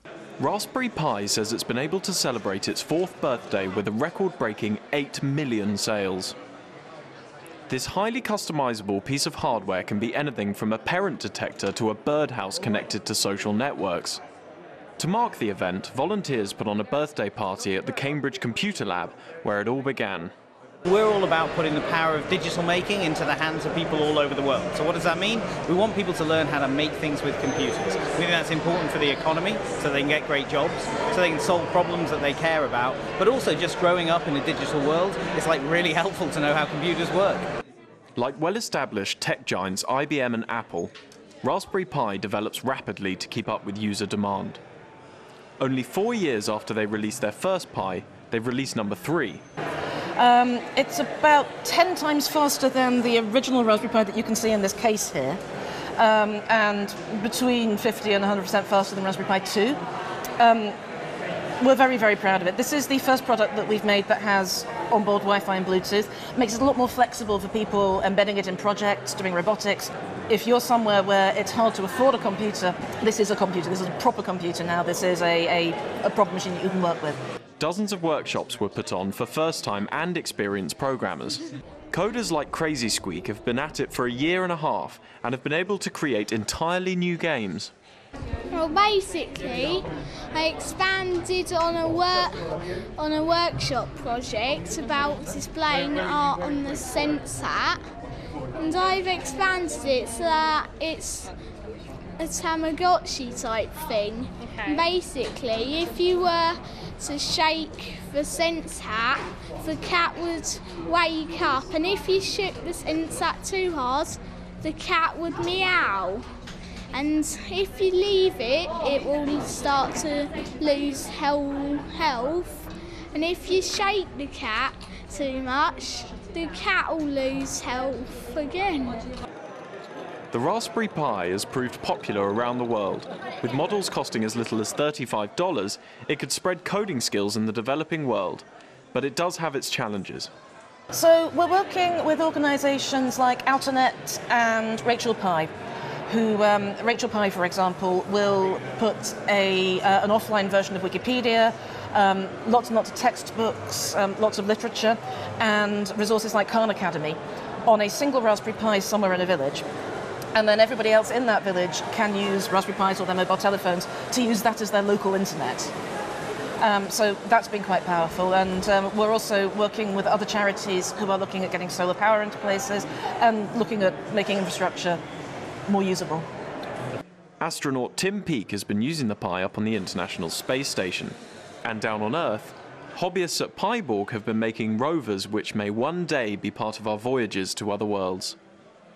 Raspberry Pi says it's been able to celebrate its fourth birthday with a record-breaking 8 million sales. This highly customizable piece of hardware can be anything from a parent detector to a birdhouse connected to social networks. To mark the event, volunteers put on a birthday party at the Cambridge Computer Lab, where it all began. We're all about putting the power of digital making into the hands of people all over the world. So what does that mean? We want people to learn how to make things with computers. We think that's important for the economy, so they can get great jobs, so they can solve problems that they care about, but also just growing up in a digital world, it's like really helpful to know how computers work. Like well-established tech giants IBM and Apple, Raspberry Pi develops rapidly to keep up with user demand. Only four years after they released their first Pi, they've released number three, um, it's about 10 times faster than the original Raspberry Pi that you can see in this case here, um, and between 50 and 100% faster than Raspberry Pi 2. Um, we're very, very proud of it. This is the first product that we've made that has onboard Wi-Fi and Bluetooth. It Makes it a lot more flexible for people embedding it in projects, doing robotics. If you're somewhere where it's hard to afford a computer, this is a computer. This is a proper computer now. This is a, a, a proper machine that you can work with. Dozens of workshops were put on for first-time and experienced programmers. Coders like Crazy Squeak have been at it for a year and a half and have been able to create entirely new games. Well, basically, I expanded on a work on a workshop project about displaying art on the SenseHat, and I've expanded it so that it's a Tamagotchi type thing. Okay. Basically, if you were to shake the sense hat, the cat would wake up, and if you shook the sense hat too hard, the cat would meow. And if you leave it, it will start to lose health. And if you shake the cat too much, the cat will lose health again. The Raspberry Pi has proved popular around the world. With models costing as little as $35, it could spread coding skills in the developing world. But it does have its challenges. So we're working with organisations like Outernet and Rachel Pi, who, um, Rachel Pi, for example, will put a, uh, an offline version of Wikipedia, um, lots and lots of textbooks, um, lots of literature, and resources like Khan Academy on a single Raspberry Pi somewhere in a village and then everybody else in that village can use Raspberry Pis or their mobile telephones to use that as their local internet. Um, so that's been quite powerful, and um, we're also working with other charities who are looking at getting solar power into places and looking at making infrastructure more usable. Astronaut Tim Peake has been using the Pi up on the International Space Station. And down on Earth, hobbyists at Piborg have been making rovers which may one day be part of our voyages to other worlds.